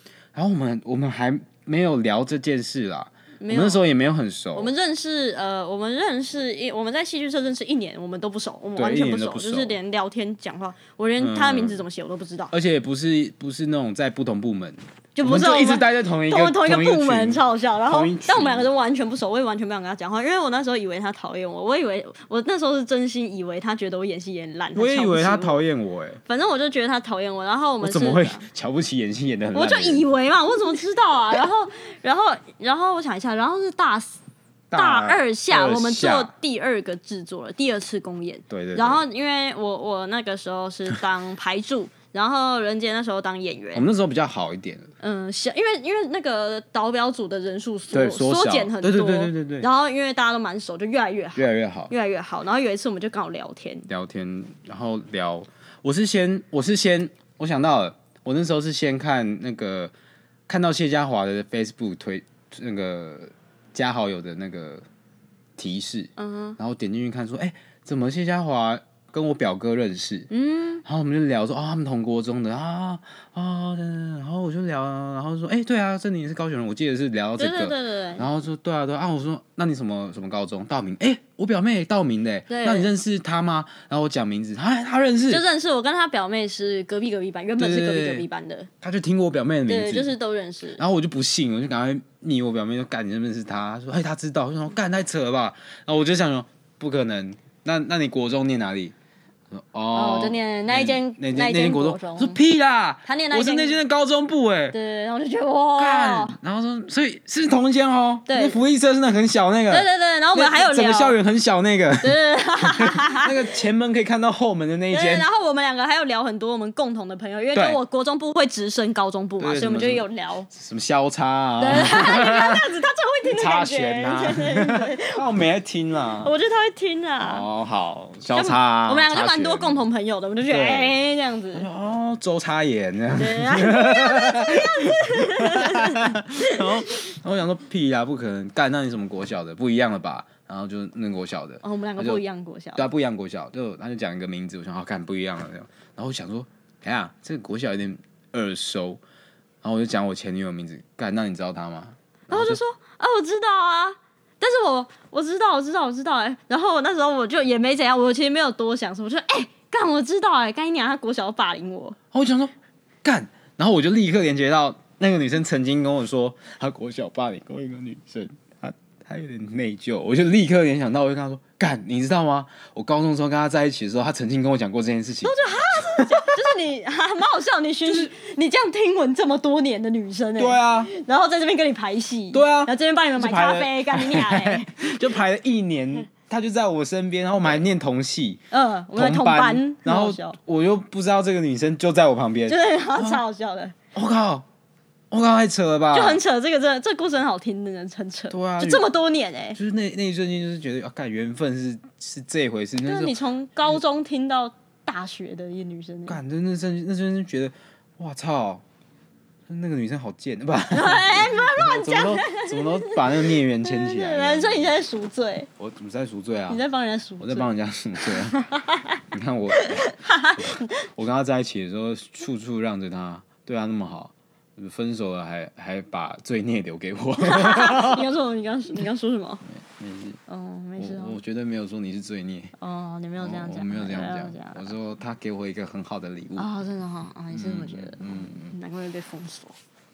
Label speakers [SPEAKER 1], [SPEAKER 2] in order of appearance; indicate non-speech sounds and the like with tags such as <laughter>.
[SPEAKER 1] 然后我们我们还没有聊这件事啦，我
[SPEAKER 2] 没
[SPEAKER 1] 们
[SPEAKER 2] 有
[SPEAKER 1] 那。时候也没有很熟，
[SPEAKER 2] 我们认识，呃，我们认识一，我们在戏剧社认识一年，我们都不熟，我们
[SPEAKER 1] 对
[SPEAKER 2] 完全
[SPEAKER 1] 一
[SPEAKER 2] 不
[SPEAKER 1] 年
[SPEAKER 2] 熟，
[SPEAKER 1] 都不熟嗯
[SPEAKER 2] 就是连聊天讲话，我连他的名字怎么写我都不知道，
[SPEAKER 1] 而且不是不是那种在不同部门，
[SPEAKER 2] 就
[SPEAKER 1] 呃我们
[SPEAKER 2] 不是
[SPEAKER 1] 就一
[SPEAKER 2] 我
[SPEAKER 1] 直
[SPEAKER 2] 们
[SPEAKER 1] 待在同一个
[SPEAKER 2] 同同一个部门，
[SPEAKER 1] 群
[SPEAKER 2] 超好笑。然后
[SPEAKER 1] 同一群，
[SPEAKER 2] 但我们两个都完全不熟，我也完全不想跟他讲话，因为我那时候以为他讨厌我，我以为我那时候是真心以为他觉得我演戏演烂，
[SPEAKER 1] 我也以为他
[SPEAKER 2] 瞧不起我，
[SPEAKER 1] 讨厌我哎、
[SPEAKER 2] 反正我就觉得他讨厌我。然后我
[SPEAKER 1] 我
[SPEAKER 2] 们是啊
[SPEAKER 1] 怎么会瞧不起演戏演的很烂
[SPEAKER 2] 我
[SPEAKER 1] 的
[SPEAKER 2] 就
[SPEAKER 1] 人？
[SPEAKER 2] 以为嘛，我怎么知道
[SPEAKER 1] <laughs>
[SPEAKER 2] 啊？然后，然后，然后我想一下，然后是大四大二下，我们做
[SPEAKER 1] 下
[SPEAKER 2] 第二个制作了，第二次公演。
[SPEAKER 1] 对对对
[SPEAKER 2] 然后，因为我我那个时候是当排柱，然后任杰那时候当演员
[SPEAKER 1] 我，们那时候比较好一点了，
[SPEAKER 2] 嗯，小，因为因为那个导表组的人数缩
[SPEAKER 1] 对缩小
[SPEAKER 2] 减很多，
[SPEAKER 1] 对对对对对对
[SPEAKER 2] 然后因为大家都蛮熟，就越来越好，
[SPEAKER 1] 越来越好。
[SPEAKER 2] 越来越好。然后有一次我们就刚好聊天，
[SPEAKER 1] 聊天，然后聊，我是先，我是先，我想到了，我那时候是先看那个，看到谢家华的 Facebook 推那个加好友的那个提示，
[SPEAKER 2] 嗯
[SPEAKER 1] 然后点进去看说，哎、怎么谢家华跟我表哥认识？
[SPEAKER 2] 嗯，
[SPEAKER 1] 然后我们就聊说，啊、他们同国中的啊啊，等等，然后我就聊，然后说，哎、对啊，这里也是高雄人，我记得是聊到这
[SPEAKER 2] 对
[SPEAKER 1] 个，
[SPEAKER 2] 对对对对，
[SPEAKER 1] 然后说对啊对啊，啊我说那你什么什么高中？道明，哎、我表妹也道明的、欸
[SPEAKER 2] 对
[SPEAKER 1] 那你认识她吗？然后我讲名字，她她认识，
[SPEAKER 2] 就认识我跟他表妹是隔壁隔壁班，原本是隔
[SPEAKER 1] 对对
[SPEAKER 2] 壁
[SPEAKER 1] 对
[SPEAKER 2] 隔壁班的，
[SPEAKER 1] 她就听过我表妹的名
[SPEAKER 2] 对，
[SPEAKER 1] 字，
[SPEAKER 2] 就是都认识。
[SPEAKER 1] 然后我就不信，我就赶快密我表妹，说干你认不认识她？她说哎她知道，我就想说干太扯了吧，然后我就想说不可能，那那你国中念哪里？哦，
[SPEAKER 2] 我就念那一间
[SPEAKER 1] 那
[SPEAKER 2] 那
[SPEAKER 1] 间
[SPEAKER 2] 一间
[SPEAKER 1] 间
[SPEAKER 2] 国
[SPEAKER 1] 国
[SPEAKER 2] 中
[SPEAKER 1] 说屁啦，
[SPEAKER 2] 他念那一
[SPEAKER 1] 我是
[SPEAKER 2] 间
[SPEAKER 1] 那间的高中部哎，
[SPEAKER 2] 对，然后我就觉得哇
[SPEAKER 1] 干，，然后说所以是同一间哦，
[SPEAKER 2] 对
[SPEAKER 1] 那福利社是那很小那个，
[SPEAKER 2] 对对对，然后我们还有
[SPEAKER 1] 那整
[SPEAKER 2] 聊
[SPEAKER 1] 个，校园很小那
[SPEAKER 2] <laughs>
[SPEAKER 1] 个，
[SPEAKER 2] 对对对
[SPEAKER 1] <laughs> 那个前门可以看到后门的那一
[SPEAKER 2] 对，
[SPEAKER 1] 间
[SPEAKER 2] 然，后我们两个还有聊很多我们共同的朋友，因为
[SPEAKER 1] 对
[SPEAKER 2] 就我国中部会直升高中部嘛，
[SPEAKER 1] 对
[SPEAKER 2] 所以我们
[SPEAKER 1] 什
[SPEAKER 2] 就
[SPEAKER 1] 么
[SPEAKER 2] 有聊。
[SPEAKER 1] 什么交叉
[SPEAKER 2] <laughs>
[SPEAKER 1] 啊， <laughs>
[SPEAKER 2] 这样子他最会听的
[SPEAKER 1] 插
[SPEAKER 2] 感
[SPEAKER 1] 弦
[SPEAKER 2] 觉，
[SPEAKER 1] 啊
[SPEAKER 2] 对对对，
[SPEAKER 1] 那我没在听啦。
[SPEAKER 2] 我觉得他会听啊。
[SPEAKER 1] 哦，好，
[SPEAKER 2] 就
[SPEAKER 1] 交叉啊，
[SPEAKER 2] 我们两个就
[SPEAKER 1] 插
[SPEAKER 2] 蛮
[SPEAKER 1] 弦
[SPEAKER 2] 多共同朋友的，我们就觉得
[SPEAKER 1] 对
[SPEAKER 2] 哎这样子，
[SPEAKER 1] 哦，周插眼 <laughs> 这样，
[SPEAKER 2] 对啊，
[SPEAKER 1] 然后然后我想说屁啦，不可能，干，那你什么国小的不一样了吧？然后就那国小的，
[SPEAKER 2] 哦我们两个
[SPEAKER 1] 他就
[SPEAKER 2] 不一样国小，
[SPEAKER 1] 对啊，不一样国小，就他就讲一个名字，我想好看不一样了这样，然后我想说，哎呀，这个国小有点耳熟，然后我就讲我前女友的名字，干，那你知道她吗？
[SPEAKER 2] 然后我就说啊，我知道啊，但是我我知道，我知道，我知道哎、然后我那时候我就也没怎样，我其实没有多想什么，我就哎、干我知道哎、干你娘，他国小霸凌我，
[SPEAKER 1] 然后我就想说干，然后我就立刻连接到那个女生曾经跟我说，她国小霸凌过一个女生，她她有点内疚，我就立刻联想到，我就跟她说，干，你知道吗？我高中的时候跟她在一起的时候，她曾经跟我讲过这件事情，
[SPEAKER 2] 就是你还蛮好笑，你寻、你这样听闻这么多年的女生哎、
[SPEAKER 1] 对啊，
[SPEAKER 2] 然后在这边跟你排戏，
[SPEAKER 1] 对啊
[SPEAKER 2] 然后这边帮你们买
[SPEAKER 1] 就排
[SPEAKER 2] 咖
[SPEAKER 1] 了
[SPEAKER 2] 啡，干你娘哎、
[SPEAKER 1] 就排了一年，她就在我身边，然后我们还念同系。
[SPEAKER 2] 嗯，我们的同班，
[SPEAKER 1] 然
[SPEAKER 2] 很好
[SPEAKER 1] 后
[SPEAKER 2] 笑
[SPEAKER 1] 我又不知道这个女生就在我旁边
[SPEAKER 2] 就，是好超好笑的，
[SPEAKER 1] 我靠，我靠，太扯了吧！
[SPEAKER 2] 就很扯，这个真的这个故事很好听，真的很扯，
[SPEAKER 1] 啊对啊
[SPEAKER 2] 就这么多年哎、
[SPEAKER 1] 就是那那一瞬间，就是觉得啊，干缘分是是这回事，
[SPEAKER 2] 就
[SPEAKER 1] 那
[SPEAKER 2] 是你
[SPEAKER 1] 是
[SPEAKER 2] 从高中听到大学的一个女生、哎
[SPEAKER 1] 干，真的瞬那瞬间就觉得，哇操，那个女生好贱，
[SPEAKER 2] <laughs>
[SPEAKER 1] 不，
[SPEAKER 2] 哎，
[SPEAKER 1] 怎么都怎么都把那个孽缘牵
[SPEAKER 2] 对
[SPEAKER 1] 起
[SPEAKER 2] 对
[SPEAKER 1] 来
[SPEAKER 2] 对，。所以你在赎罪，
[SPEAKER 1] 我我在赎罪啊
[SPEAKER 2] 你，在帮人家赎
[SPEAKER 1] 我
[SPEAKER 2] 罪
[SPEAKER 1] 在。帮人家赎罪啊。
[SPEAKER 2] <laughs>
[SPEAKER 1] 你看我，我跟他在一起的时候，处处让着他，对他那么好，分手了还还把罪孽留给我。
[SPEAKER 2] <laughs> 你刚说什么？你刚你刚说什么？
[SPEAKER 1] 没事，
[SPEAKER 2] 哦，没事
[SPEAKER 1] 我我绝对没有说你是罪孽。
[SPEAKER 2] 哦，你没有这样
[SPEAKER 1] 我我
[SPEAKER 2] 讲，
[SPEAKER 1] 没有这样
[SPEAKER 2] 你没有
[SPEAKER 1] 讲，我说他给我一个很好的礼物。好、
[SPEAKER 2] 哦，真的哈，啊，你是这么觉得，嗯，难怪会被封锁。